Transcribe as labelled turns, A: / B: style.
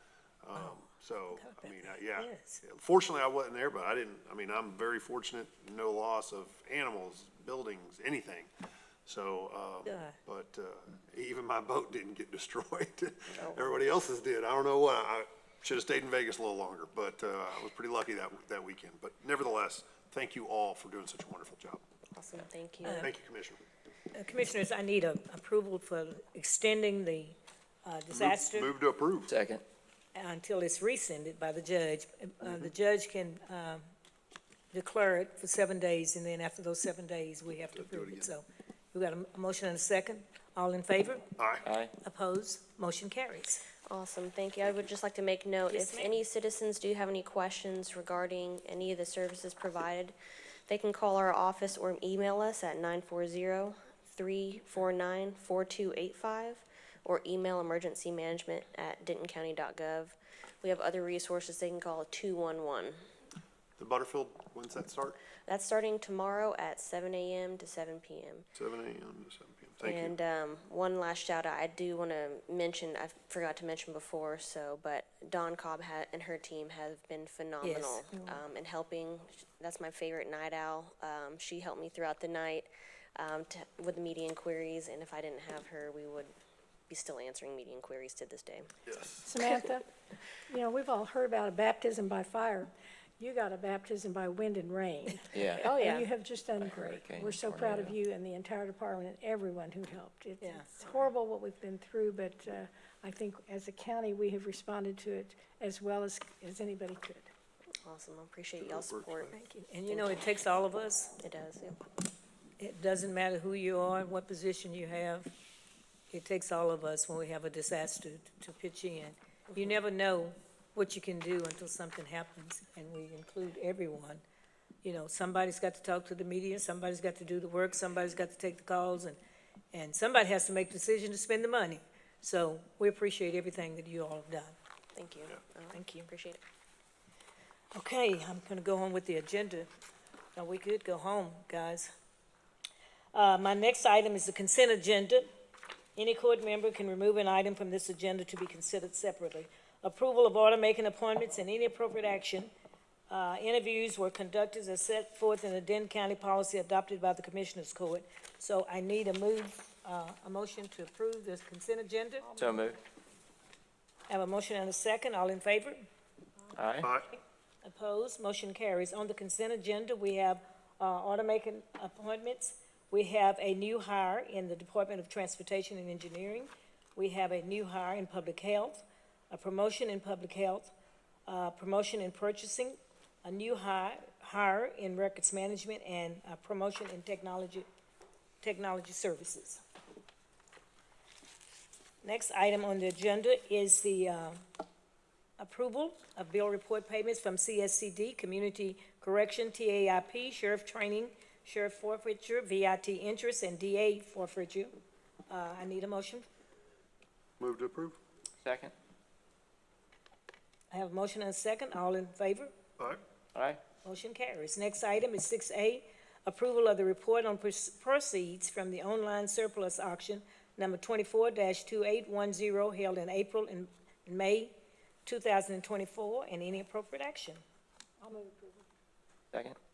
A: Um, so,
B: Oh, I
A: I
B: bet
A: mean,
B: that
A: I- yeah.
B: is.
A: Fortunately, I wasn't there, but I didn't, I mean, I'm very fortunate, no loss of animals, buildings, anything. So, um,
B: Yeah.
A: but, uh, even my boat didn't get destroyed.
B: Oh.
A: Everybody else's did. I don't know what, I should have stayed in Vegas a little longer, but, uh, I was pretty lucky that, that weekend. But nevertheless, thank you all for doing such a wonderful job.
C: Awesome, thank
B: Um,
C: you.
A: Thank you, Commissioner.
B: Uh, Commissioners, I need a approval for extending the uh, disaster.
A: Move to approve.
D: Second.
B: until it's rescinded by the judge. Uh, The judge can um, declare it for seven days, and then after those seven days, we have to approve it. So we got a a motion and a second. All in favor?
A: All right.
D: Aye.
B: Opposed? Motion carries.
C: Awesome, thank you. I would just like to make note,
B: Yes,
C: if
B: ma'am.
C: any citizens do have any questions regarding any of the services provided, they can call our office or email us at 940-349-4285 or email emergencymanagement@dentoncounty.gov. We have other resources, they can call 211.
A: The Butterfield, when's that start?
C: That's starting tomorrow at 7 a.m. to 7 p.m.
A: Seven AM to seven PM. Thank you.
B: uh,
C: And um, one last shout out, I do want to mention, I forgot to mention before, so, but Dawn Cobb ha- and her team have been phenomenal um, in helping. That's my favorite night owl. Um, she helped me throughout the night um, to, with the media inquiries, and if I didn't have her, we would be still answering media inquiries to this day.
A: Yes.
E: Samantha, you know, we've all heard about a baptism by fire. You got a baptism by wind and rain.
D: Yeah.
E: Oh,
B: yeah.
E: you have just done great.
D: hurricane,
E: We're so proud of
D: tornado.
E: you and the entire department and everyone who helped. It's
B: Yeah.
E: it's horrible what we've been through, but uh, I think as a county, we have responded to it as well as, as anybody could.
C: Awesome, I appreciate y'all's support.
B: And you know, it takes all of us.
C: It does, yeah.
B: It doesn't matter who you are, what position you have. It takes all of us when we have a disaster to pitch in. You never know what you can do until something happens, and we include everyone. You know, somebody's got to talk to the media, somebody's got to do the work, somebody's got to take the calls, and, and somebody has to make the decision to spend the money. So we appreciate everything that you all have done.
C: thank you. Uh,
B: Thank you.
C: Appreciate it.
B: Okay, I'm gonna go on with the agenda. Now, we could go home, guys. Uh, my next item is the consent agenda. Any court member can remove an item from this agenda to be considered separately. Approval of order making appointments and any appropriate action. Uh, interviews were conducted as set forth in the Denton County policy adopted by the Commissioners Court. So I need a move, uh, a motion to approve this consent agenda.
D: So moved.
B: I Have a motion and a second. All in favor?
D: Aye.
A: All right.
B: Opposed, motion carries. On the consent agenda, we have uh, automaking appointments. We have a new hire in the Department of Transportation and Engineering. We have a new hire in Public Health, a promotion in Public Health, uh, promotion in Purchasing, a new hire, hire in Records Management, and a promotion in Technology, Technology Services. Next item on the agenda is the uh, Approval of bill report payments from CSCD, Community Correction, TAIP, Sheriff Training, Sheriff Forfeiture, VIT Interest, and DA Forfeiture. Uh, I need a motion.
A: Move to approve.
D: Second.
B: I have a motion and a second. All in favor?
A: All right.
D: Aye.
B: Motion carries. Next item is six A, approval of the report on proce- proceeds from the online surplus auction number twenty-four two eight one zero held in April and May two thousand and twenty-four, and any appropriate action.
D: Second.